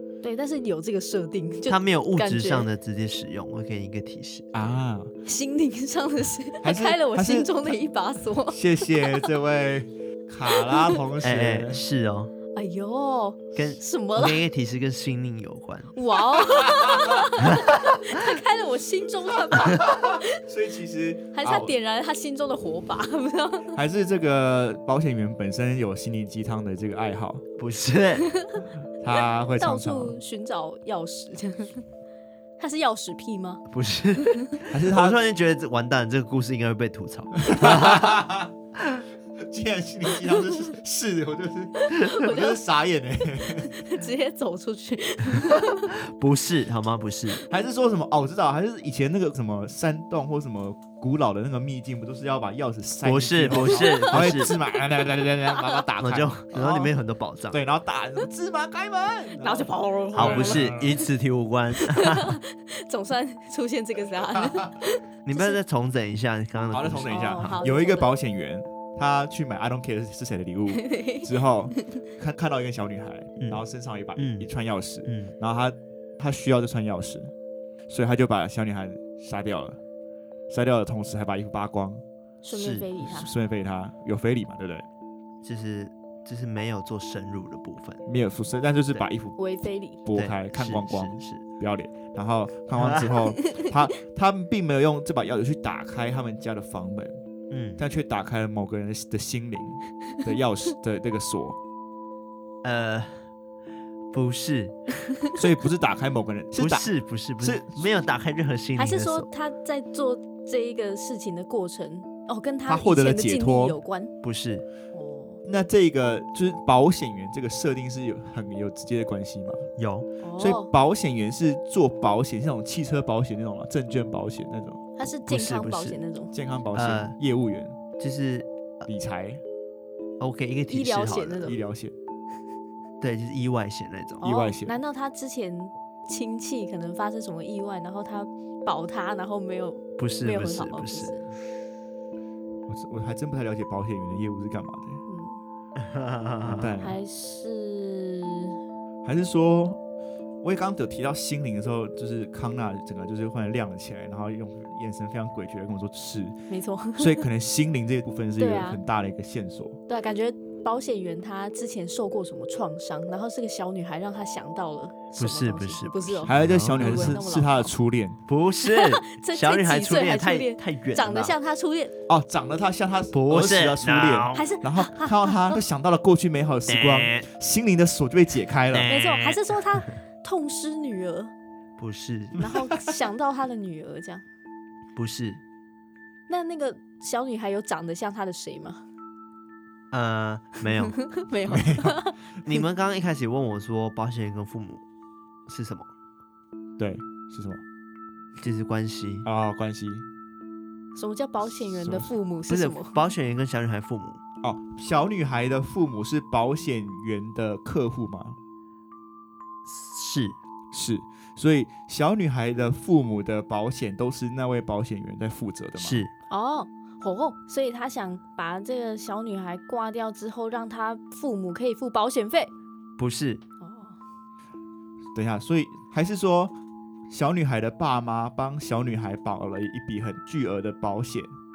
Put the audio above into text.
对，但是有这个设定，就它没有物感质觉上的直接使用，我给你一个提示。啊，心灵上的是，他还是开了我还是心中的一把锁。谢谢这位卡拉同 学。哎哎，是哦，哎呦，跟 什么我啦？给你一个提示，跟心灵有关。 嗯 哇哦，他开了我心中的把，所以其实还是啊他我点燃了他心中的火把？不知道还是这个保险员本身有心灵鸡汤的这个爱好，不 是，他会到常常处寻找钥匙，这样他是钥匙癖吗？ 不是，还是我他突然觉得这完蛋，这个故事应该会被吐 槽。既然心灵鸡汤就是是，我就是 我就是傻眼哎，直接走出去，不是， 好吗？不是，还是说什么哦？我知道，还是以前那个什么山洞或什么古老的那个秘境，不都是要把钥匙塞不进去是，吗不是，然后不会是，芝麻来来来来来把它打我开，就然后里面有很多宝藏。对，然后打什么芝麻开门， 然后就跑。好，不是，与此题无关。总算出现这个啥？ 你不要再重整一下刚刚 的好，再故事。重整一下哦好。有一个保险员，他去买 I don't care 是谁的 礼物之后，看看到一个小女孩，嗯然后身上有一把嗯一串钥匙，嗯，然后他他需要这串钥匙，所以他就把小女孩杀掉了。杀掉的同时还把衣服扒光，顺便是非礼他，顺便非礼她，有非礼嘛，对不对？就是就是没有做深入的部分，没有附身，但就是对把衣服为非礼。拨对开看是光光，是是不要脸。然后看完之 后，他他并没有用这把钥匙去打开他们家的房门，嗯但却打开了某个人的心灵的钥匙的那个锁，呃，不是，所以不是打开某个人，是不打是，不是，不是是，没有打开任何心灵还的是说锁他在做这一个事情的过程，哦，跟他他获得以了前的解经历脱有关不是，哦。那这个就是保险员这个设定是有很有直接的关系嘛？有所以哦，保险员是做保险，像那种汽车保险那种嘛，证券保险那种，他是不健是康不保是险那种健康保险、呃业务员、就是理财、 OK 一个医提示疗好险那了，种医疗险，对，就是意外险那种。意外哦险难道他之前亲戚可能发生什么意外，然后他保他，然后没有不是没有不很是好哦吗？不是，我是我还真不太了解保险员的业务是干嘛的，嗯，完蛋了还是还是说，我也刚刚有提到心灵的时候，就是康纳整个就是忽然亮了起来，然后用眼神非常诡谲的跟我说是，没错， 所以可能心灵这一部分是一对个啊很大的一个线索。对啊，感觉保险员他之前受过什么创伤，然后是个小女孩让他想到了什不么是东不西是不不是是哦，还有这小女孩不会是那么是她的老初恋 不是 这小这女孩几初岁恋还初太恋太远了吧，长得像他初恋，哦，长得她像她不儿是啊时的初恋，哦还是然后看到她就想到了过去美好的时光，心灵的锁就被解开了。没错，哎还是说他痛失 女儿，不是然后想到他的女儿这样。不是那那个小女孩有长得像她的谁吗？呃没有， 没有，你们刚刚一开始问我说保险跟父母是什么，对，是什么就是关系，啊、关系 什么叫保险员的父母不是是什么？保险员跟小女孩父母，哦，小女孩的父母是保险员的客户吗？是是，所以小女孩的父母的保险都是那位保险员在负责的吗？，是哦，哦，所以他想把这个小女孩挂掉之后，让她父母可以付保险费。不是哦，等一下，所以还是说小女孩的爸妈帮小女孩保了一笔很巨额的保险，